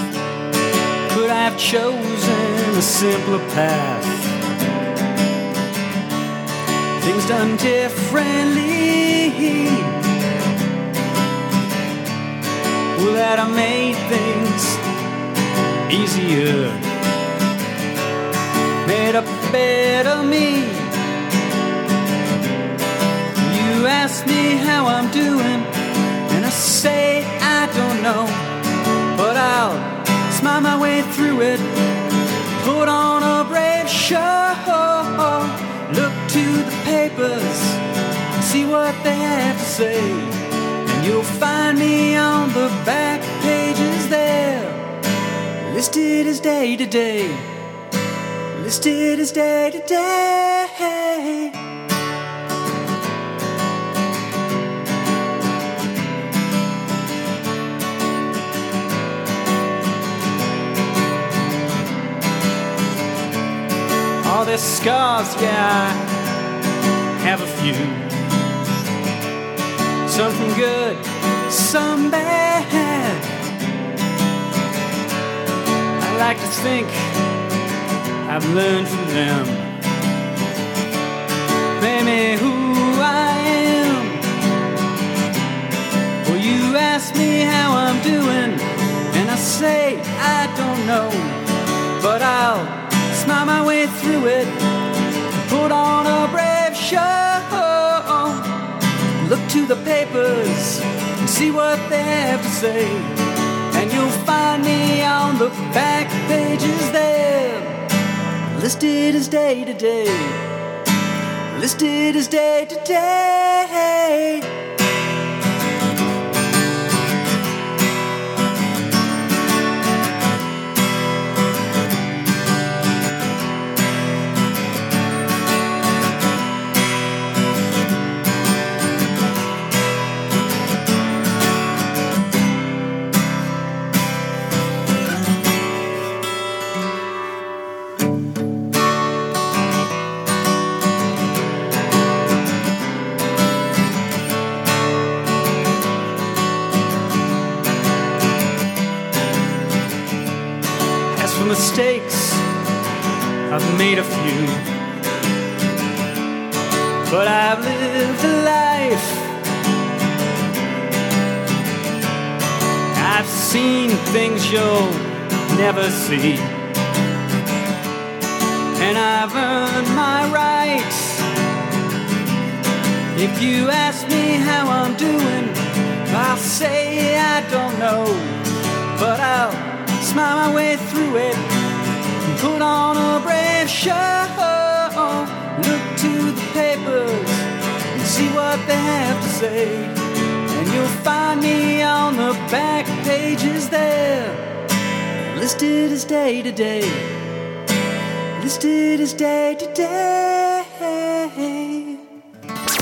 Could I have chosen a simpler path? things done differently. Will that have made things easier? Made a better me. You ask me how I'm doing, and I say I don't know. But I'll smile my way through it put on a brave show. Look to the papers, see what they have to say, and you'll find me on the back pages there. Listed as day to day, listed as day to day. All their scars, yeah, I have a few. Some from good, some bad. I like to think I've learned from them. Maybe who I am. Well, you ask me how I'm doing, and I say I don't know. through it. Put on a brave show. Look to the papers and see what they have to say. And you'll find me on the back pages there. Listed as day to day. Listed as day to day. As for mistakes, I've made a few. But I've lived a life. I've seen things you'll never see. And I've earned my rights. If you ask me how I'm doing, I'll say I don't know but I'll smile my way through it and put on a brave show. Look to the papers and see what they have to say, and you'll find me on the back pages there, listed as day to day, listed as day to day.